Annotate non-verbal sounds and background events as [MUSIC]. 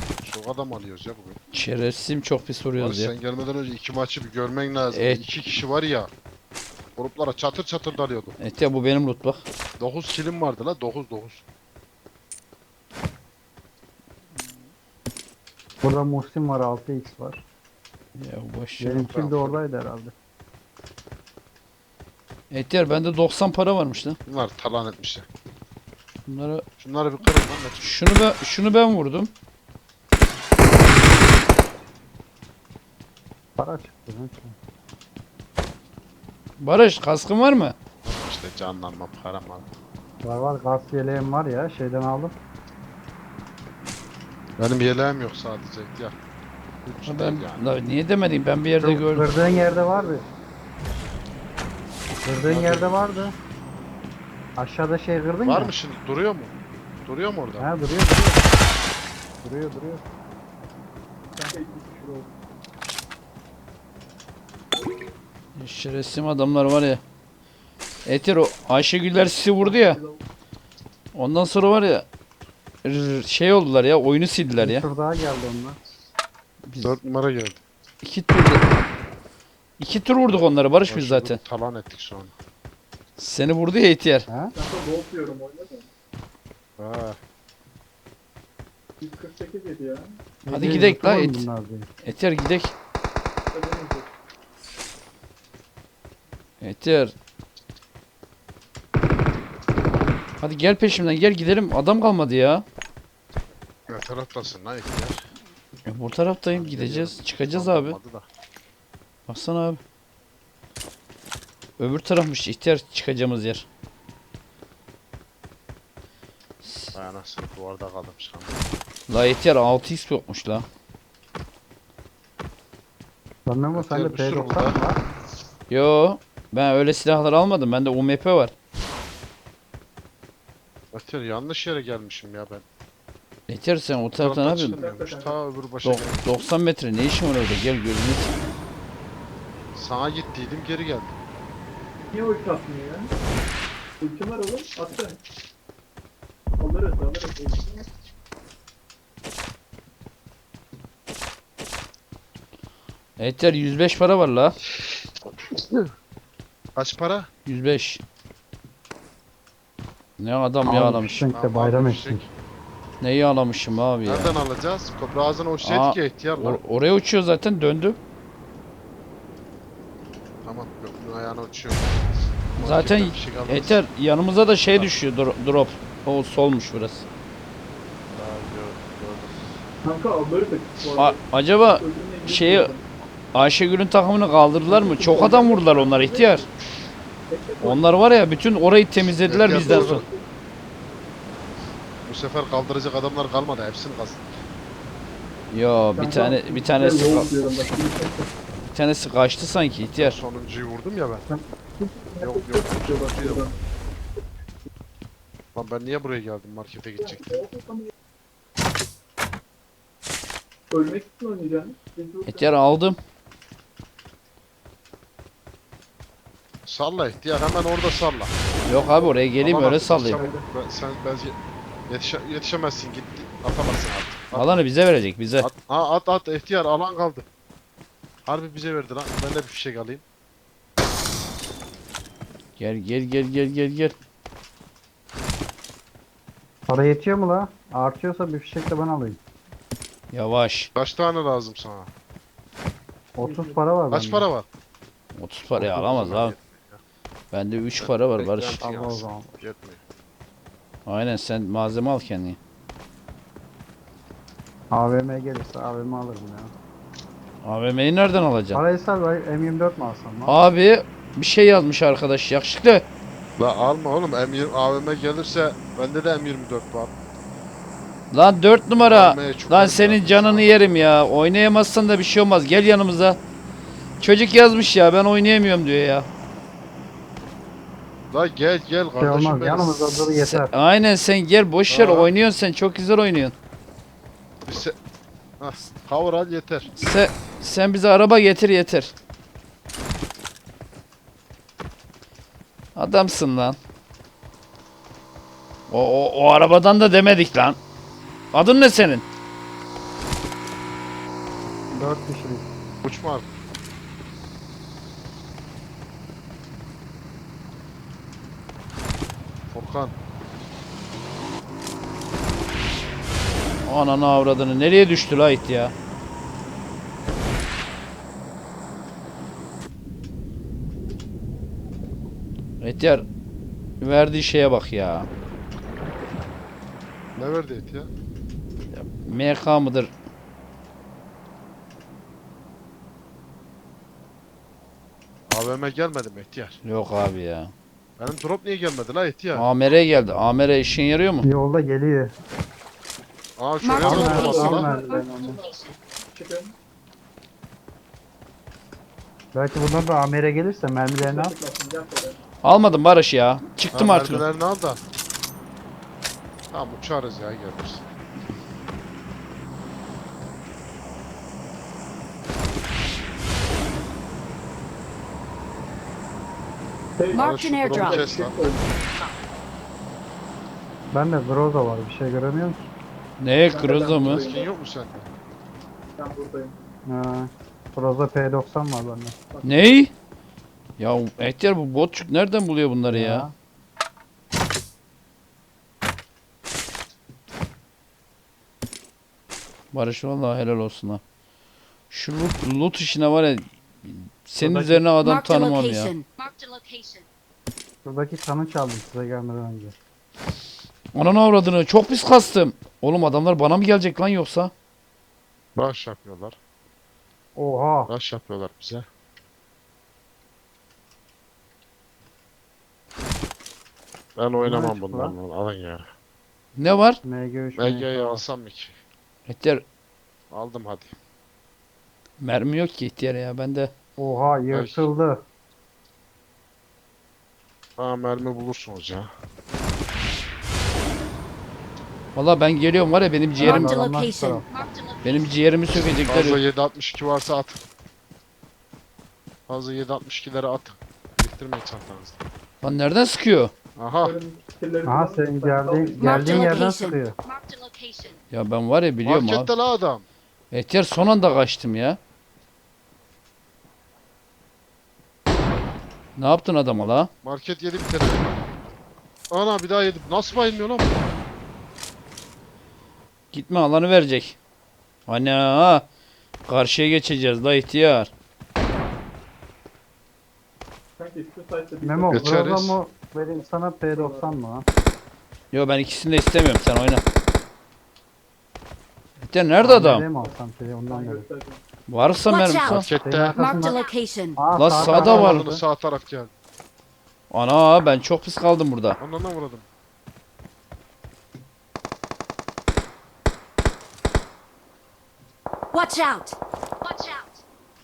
çok adam alıyoruz ya bugün. Şerefsizim çok pis Barış vuruyoruz ya. sen gelmeden önce iki maçı bir görmen lazım. Evet. İki kişi var ya. Gruplara çatır çatır dalıyordu. Yeter bu benim loot bak. 9 kilim vardı la 9 9. Burada Muhsin var 6x var. Ya boş ver. Benim kill de oradaydı herhalde. Yeter bende 90 para varmış lan. Bunlar talan etmişler. Bunları Şunları bir kırın lan. Metin. şunu ben şunu ben vurdum. Para çıktı. lan. Barış kaskın var mı? İşte canlanma param var. Var var gaz yeleğim var ya şeyden aldım. Benim yeleğim yok sadece ya. Ha Ben yani. La niye demedim ben bir yerde gördüm. Kırdığın yerde var bir. Kırdığın yerde vardı. Aşağıda şey kırdın Var ya. mı şimdi? Duruyor mu? Duruyor mu orada? Ha duruyor duruyor. Duruyor duruyor. Şerefsiz adamlar var ya. Eter o Ayşegüller sizi vurdu ya. Ondan sonra var ya şey oldular ya oyunu sildiler ya. tur daha geldi onunla. Biz 4 numara geldi. iki tur iki tur vurduk onlara Barış biz zaten. Talan ettik sonra. Seni vurdu ya ihtiyar. Ha? Kanka gold diyorum oyna da. Ha. 148 yedi ya. Hadi Neydi, gidek la unutamadım et. bunlar diye. Gidek. Eter. Hadi gel peşimden gel gidelim. Adam kalmadı ya. Ne taraftasın lan ihtiyar? E, bu taraftayım gideceğiz. Çıkacağız abi. Olmadı da. Baksana abi. Öbür tarafmış ihtiyar çıkacağımız yer. Vay anasını duvarda kaldım şu an. La ihtiyar 6x yokmuş la. Lan Memo sende Atıyorum, bir sürü P90 burada. var. Yo ben öyle silahlar almadım. Bende UMP var. Etiyar yanlış yere gelmişim ya ben. Yeter sen o taraftan ne yapıyorsun? çıkamıyormuş, Ta öbür başa Dok- geldim. 90 metre ne işin var orada? Gel gözünü. s- Sana gittiydim geri geldim. Niye ulti atmıyor ya? Ultim var oğlum. Atsana. Alırız alırız. Ultim var. Etyer 105 para var la. [LAUGHS] Kaç para? 105. Ne adam Abi, yağlamışım. Fişek de bayram etsin. Ne yağlamışım abi ya. Nereden alacağız? Kobra ağzına o Aa, şeydi ki ihtiyarlar. Or- oraya uçuyor zaten döndü. Tamam. yok, Bunun ayağına uçuyor. Zaten bir şey kalmaz. Ether yanımıza da şey düşüyor dro- drop. O solmuş burası. Daha gör- gördüm. Kanka A- acaba şeyi-. Ayşegül'ün takımını kaldırdılar mı? Çok adam vurdular onlar ihtiyar. Onlar var ya bütün orayı temizlediler bizden doğru. sonra. Bu sefer kaldıracak adamlar kalmadı. Hepsini kastı. Yo bir tane bir tanesi ka- bak. bir tanesi kaçtı sanki ihtiyar. Sonuncuyu vurdum ya ben. Yok Yok, yok. Lan ben niye buraya geldim? Markete gidecektim. Ölmek için oynayacaksın. İhtiyar aldım. Salla ihtiyar. Hemen orada salla. Yok abi oraya geleyim Alamazsın, öyle sallayayım. çabuk. Ben, sen ben yetişe, yetişemezsin gitti. Atamazsın artık. At, Alanı bize verecek bize. at, ha, at, at ihtiyar alan kaldı. Harbi bize verdi lan. Ben de bir fişek alayım. Gel gel gel gel gel gel. Para yetiyor mu la? Artıyorsa bir fişek de ben alayım. Yavaş. Kaç tane lazım sana? 30 para var Kaç bende. para var? 30 paraya alamaz abi. Bende 3 para var Barış. Al o zaman. Yetmiyor. Aynen sen malzeme al kendine. AVM gelirse AVM alırım ya. AVM'yi nereden alacaksın? Ben M24 mi alsam lan? Abi bir şey yazmış arkadaş yakışıklı. La alma oğlum. M20 AVM gelirse bende de M24 var. Lan 4 numara. AVM'ye çok Lan senin canını yerim ya. Oynayamazsan da bir şey olmaz. Gel yanımıza. Çocuk yazmış ya ben oynayamıyorum diyor ya. La gel gel şey kardeşim olmaz benim. yanımızda dur yeter. Sen- aynen sen gel boş ver Aa. oynuyorsun sen çok güzel oynuyorsun. Bir se- Hah, cover al yeter. Sen, sen bize araba getir yeter. Adamsın lan. O, o, o arabadan da demedik lan. Adın ne senin? 4 kişilik. Uçma artık. Furkan. Ananı avradını nereye düştü la it ya? Ehtiyar verdiği şeye bak ya. Ne verdi et ya? MK mıdır? AVM gelmedi mi ihtiyar? Yok abi ya. Benim drop niye gelmedi la ihtiyar? AMR geldi. AMR işin yarıyor mu? Yolda geliyor. Aa şuraya mı lan? onu. Çıkın. Belki bundan da AMR gelirse mermilerini al. Almadım Barış ya. Çıktım Ha, artık. mermilerini al da. Tamam uçarız ya geliriz. Marked an airdrop. kes lan. Bende Groza var bir şey göremiyorum ki. Ne kırıldı mı? Keskin yok mu sende? Ben buradayım. Ha. Groza P90 var bende. Ney? Ya Ehtiyar bu botçuk nereden buluyor bunları ya? Barış vallahi helal olsun ha. Şu loot, loot işine var ya senin Şuradaki- üzerine adam Marked a tanımam ya. location. Marked a location. Şuradaki kanı çaldım size gelmeden önce. Ananı avradını çok pis kastım. Oğlum adamlar bana mı gelecek lan yoksa? Rush yapıyorlar. Oha. Rush yapıyorlar bize. Ben oynamam çıktı bunlarla. Alın ya. Ne var? MG3 MG'yi alsam mı ki? Ehtiyar Aldım hadi. Mermi yok ki ihtiyar ya bende. Oha yırtıldı. Ha mermi bulursunuz ya. Vallahi ben geliyorum var ya benim ciğerim Marked a Adamlar location. benim ciğerimi sökecekler. Fazla 762 varsa at. Fazla 762'leri at. getirmeyin çantanızda. Lan nereden sıkıyor? Aha. Aha senin geldiğin, geldiğin yerden sıkıyor. Marked a location. Ya ben var ya biliyorum abi. Markette la adam. Etyer son anda kaçtım ya. Ne yaptın adama la? Market yedi bir tane. Ana bir daha yedim. Nasıl bayılmıyor lan bu? Gitme alanı verecek. Ana karşıya geçeceğiz la ihtiyar. Kanka şu bir Memo Geçeriz. mı vereyim sana P90 mı ha? Yo ben ikisini de istemiyorum sen oyna. Etyer nerede adam? Nereye mi alsam seni ondan tane beri. göstereceğim. Varsa mermi sal. Markette. Market- Marked a location. Aa, La sağ sağda tarafta var. Aldığını Sağ taraf geldi. Ana ben çok pis kaldım burada. Ondan vurdum. Watch out. Watch out.